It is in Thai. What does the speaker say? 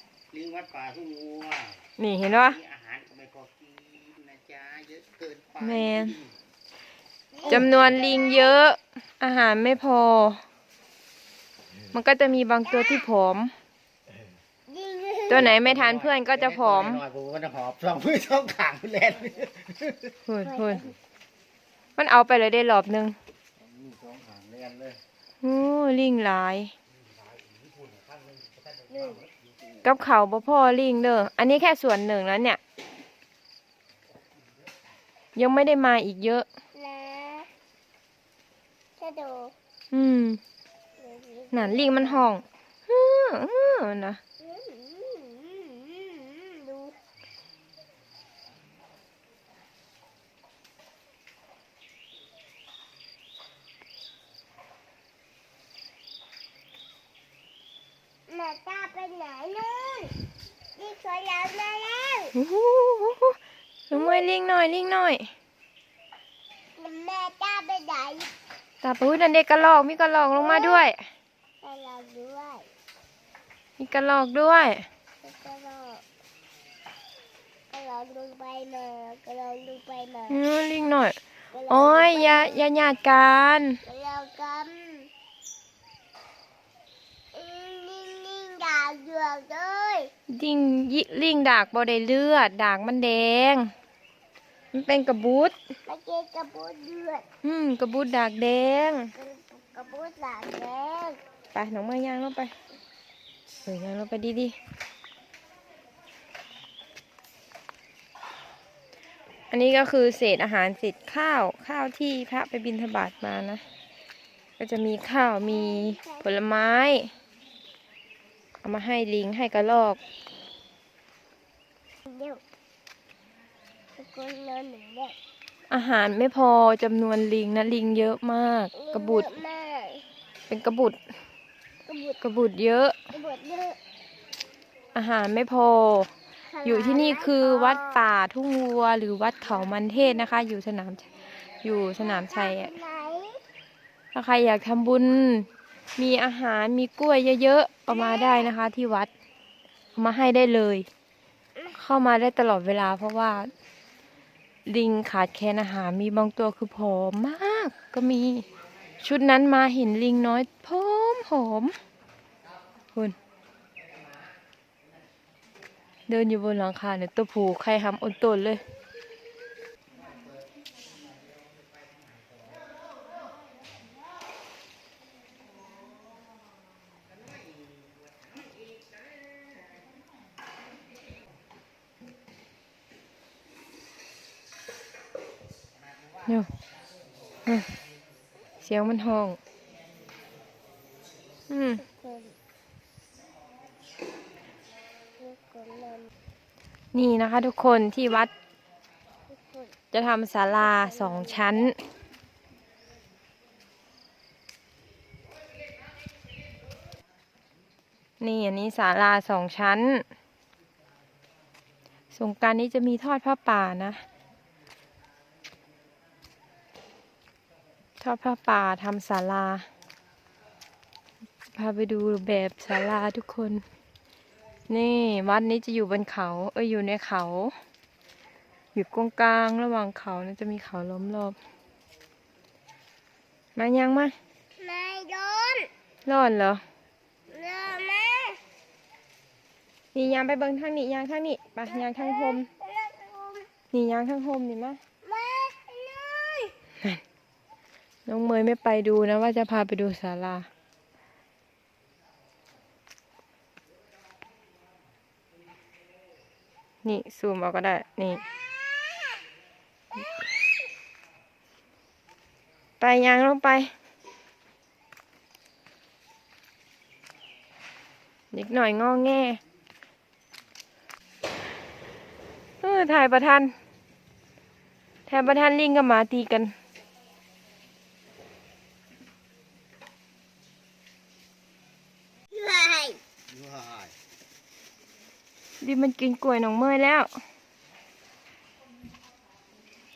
ลิงวัดป่าทุ่งวัวนี่เห็นปะมีอาหารก็ไม่พอกินนะจ๊ะเยอะเกินไปแม่น จำนวนลิงเยอะ อาหารไม่พอ มันก็จะมีบางตัวที่ผอมยิงตัวไหนไม่ทานเพื่อนก็จะผอมหน่อยผมก็จะหอบสองมือสองขางแลนพูดพูดมันเอาไปเลยได้รอบหนึงมือสองขางแลนเลยโอ้ลิงหลายกับเขาวบ่พ่อลิงเด้อ อันนี้แค่ส่วนหนึ่งแล้วเนี่ย ยังไม่ได้มาอีกเยอะนะ จะดูอืมนั่นลิงมันห้องอื้ออื้อนะดูหน้าตาไปไหนนู่นนี่สวยแล้วมาแล้วโอ้โหลงมาลิงหน่อยลิงหน่อย แม่ตาไปไหน ตาปูนันเด็กกระลอกมีกระลอกลงมาด้วยไปเราด้วยมีกระลอกด้วยก็เราก็เราลงไปมาก็เราลงไปมาอือลิงหน่อยโอ้ยอย่าอย่าหยาดกันก็เรากำนิ่งนิ่งดาวเดือดเลยลิงยิลิงดากบ่ได้เลือดดากมันแดง มันเป็นกระบุดไปเก็บกระปุกเดือดอืมกระบุดดากแดง กระปุกสามแดงไปน้องมายางลงไปเออยางลงไปดีๆอันนี้ก็คือเศษอาหารเศษข้าวข้าวที่พระไปบิณฑบาตมานะ ก็จะมีข้าวมีผลไม้ เอามาให้ลิงให้กระรอกเดี๋ยวทุก คนนอนหนึ่งเด็กอาหารไม่พอจำนวนลิงนะลิงเยอะมาก กระบุดเยอะมากเป็นกระบุดกระบุดกระบุดเยอะ กระบุดเยอะอาหารไม่พอ อยู่ที่นี่คือวัดป่าทุ่งวัวหรือวัดเขามันเทศนะคะ อยู่สนามอยู่สนามชัยอะไหนถ้าใครอยากทำบุญ มีอาหารมีกล้วยเยอะๆเอามาได้นะคะ ที่วัดเอามาให้ได้เลย เข้ามาได้ตลอดเวลาเพราะว่า ลิงขาดแคลนอาหารมีบางตัวคือผอมมากก็มีชุดนั้นมาเห็นลิงน้อยผอมผอมคุณเดินอยู่บนหลังคาเนี่ยตัวผูใครทำอดตนเลย เนี่ยเซียเสียงมันห้อง อืมคนทุกคนนอนนี่นะคะทุกคนที่วัด จะทำศาลาสองชั้น นี่อันนี้ศาลาสองชั้น สงการนี้จะมีทอดผ้าป่านะ ทอดผ้าป่าทำศาลา พาไปดูแบบศาลาทุกคน นี่วัดนี้จะอยู่บนเขา เอ้ยอยู่ในเขา อยู่กงกลางระหว่างเขานะจะมีเขาล้อมรอบ มายังมาไม่โดนร้อนเหรอเรือมานี่ยางไปเบิ่งทางนี้ยางทางนี้ไปยางทางโฮมเรืออุ้มนี่ยางทางโฮมนี่มามาเลย น้องเมยไม่ไปดูนะว่าจะพาไปดูศาลา นี่ซูมเอาก็ได้ นี่ ไปยางลงไป นิดหน่อยงอแงเออถ่ายประทันถ่ายประทันลิงกับหมาตีกัน เลย ดิมันกินกล้วยน้องเมยแล้ว